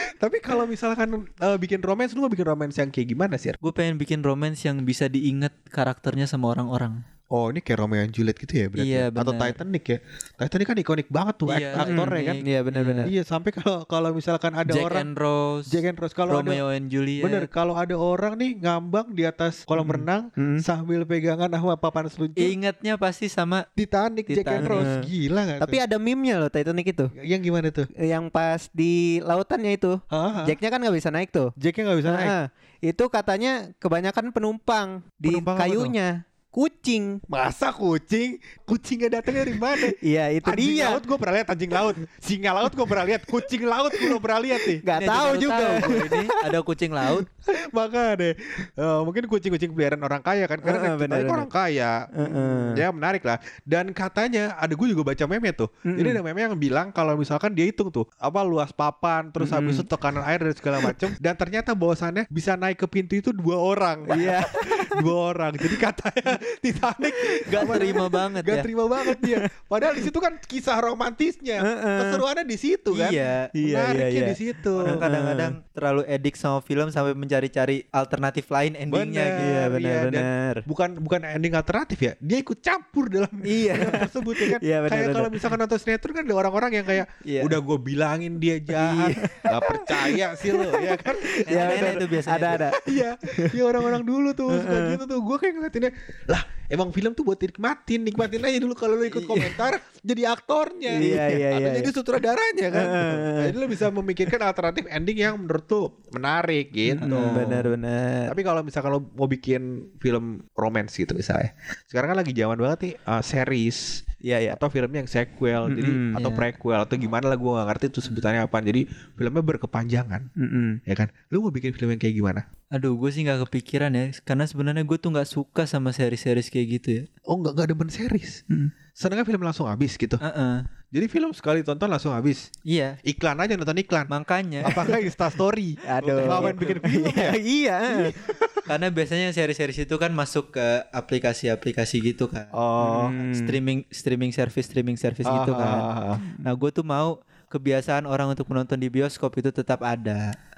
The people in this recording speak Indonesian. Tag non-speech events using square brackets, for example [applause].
Tapi kalau misalkan eh, bikin romance, lu mau bikin romance yang kayak gimana sih? Gue pengen bikin romance yang bisa diingat karakternya sama orang-orang. Oh ini kayak Romeo and Juliet gitu ya berarti? Iya, Atau benar. Titanic ya? Titanic kan ikonik banget tuh Iya, ak- aktornya kan? ikonik. Iya, benar benar. Iya sampai kalau kalau misalkan ada Jack orang and Rose, Jack and Rose kalau ada Romeo and Iya. Juliet. bener kalau ada orang nih ngambang di atas kolam renang Mm. sambil pegangan sama papan seluncur Ingatnya pasti sama Titanic, Jack and Titanic. Rose gila nggak? [laughs] eh. Tapi ada meme-nya loh Titanic tuh? itu. yang gimana tuh? Yang pas di lautannya itu. Hah? Jacknya kan nggak bisa naik tuh. Ah. Jacknya nggak bisa naik. Heeh. itu katanya kebanyakan penumpang di Penumpang apa kayunya. kucing. Masa kucing? Kucingnya datangnya dari mana? Iya itu anjing dia. laut gue pernah lihat anjing laut, singa laut gue pernah lihat, kucing laut gue belum pernah lihat nih. Gak Ini aja tahu baru [laughs] juga. tahu gua ini ada kucing [laughs] laut. Maka deh, Eh, mungkin kucing-kucing peliharaan orang kaya kan Heeh, karena benar, ceritanya benar. orang kaya. Heeh. Ya menarik lah. Dan katanya ada gue juga baca meme tuh. Jadi ada meme yang bilang kalau misalkan dia hitung tuh apa luas papan, terus habis itu tekanan air dan segala macam. dan ternyata bahwasannya bisa naik ke pintu itu dua [laughs] orang. Iya. [laughs] dua orang. Jadi katanya Titanic Gak terima banget Gak ya. terima banget dia. Padahal di situ kan kisah romantisnya, Heeh. keseruannya di situ kan. Nah. Iya. Iya, Menariknya iya, iya. di situ. Orang kadang-kadang terlalu edik sama film sampai mencari-cari alternatif lain endingnya Bener, gitu. Iya Iya, dan- benar-benar. Bukan bukan ending alternatif ya. Dia ikut campur dalam [laughs] Iya. [laughs] film tersebut ya kan. Iya, benar, kayak benar. kalau misalkan nonton sinetron kan ada orang-orang yang kayak Iya. udah gue bilangin dia Iya. [laughs] jahat, nggak percaya sih lo ya kan. Nenek-nenek itu biasanya Ada tuh. ada. Iya, ya orang-orang dulu tuh suka gitu tuh. Gue kayak ngeliatinnya, lah emang film tuh buat dinikmatin, nikmatin aja dulu kalau lu ikut komentar jadi aktornya, Iya, iya, atau iya. jadi sutradaranya kan. Heeh. jadi lu bisa memikirkan alternatif ending yang menurut tuh menarik gitu. Benar-benar. Tapi kalau misalkan lo mau bikin film romance gitu misalnya, sekarang kan lagi zaman banget nih eh, series Iya iya. atau film yang sequel, jadi Mm-mm. atau Iya. prequel atau gimana lah gue nggak ngerti itu sebutannya apa. Jadi filmnya berkepanjangan, Mm-mm. ya kan? Lu mau bikin film yang kayak gimana? Aduh, gue sih nggak kepikiran ya, karena sebenarnya gue tuh nggak suka sama seri-seri kayak gitu ya. Oh nggak nggak demen series. Senengnya film langsung habis gitu. Heeh. Jadi film sekali tonton langsung habis. Iya, Iklan aja nonton iklan. [laughs] makanya Apakah Insta Story? Aduh. Ngapain bikin film? ya? Iya, Iya. karena biasanya seri-seri itu kan masuk ke aplikasi-aplikasi gitu kan. Oh. Streaming streaming service streaming service gitu Ah, kan. ah, ah. Nah, gue tuh mau kebiasaan orang untuk menonton di bioskop itu tetap ada.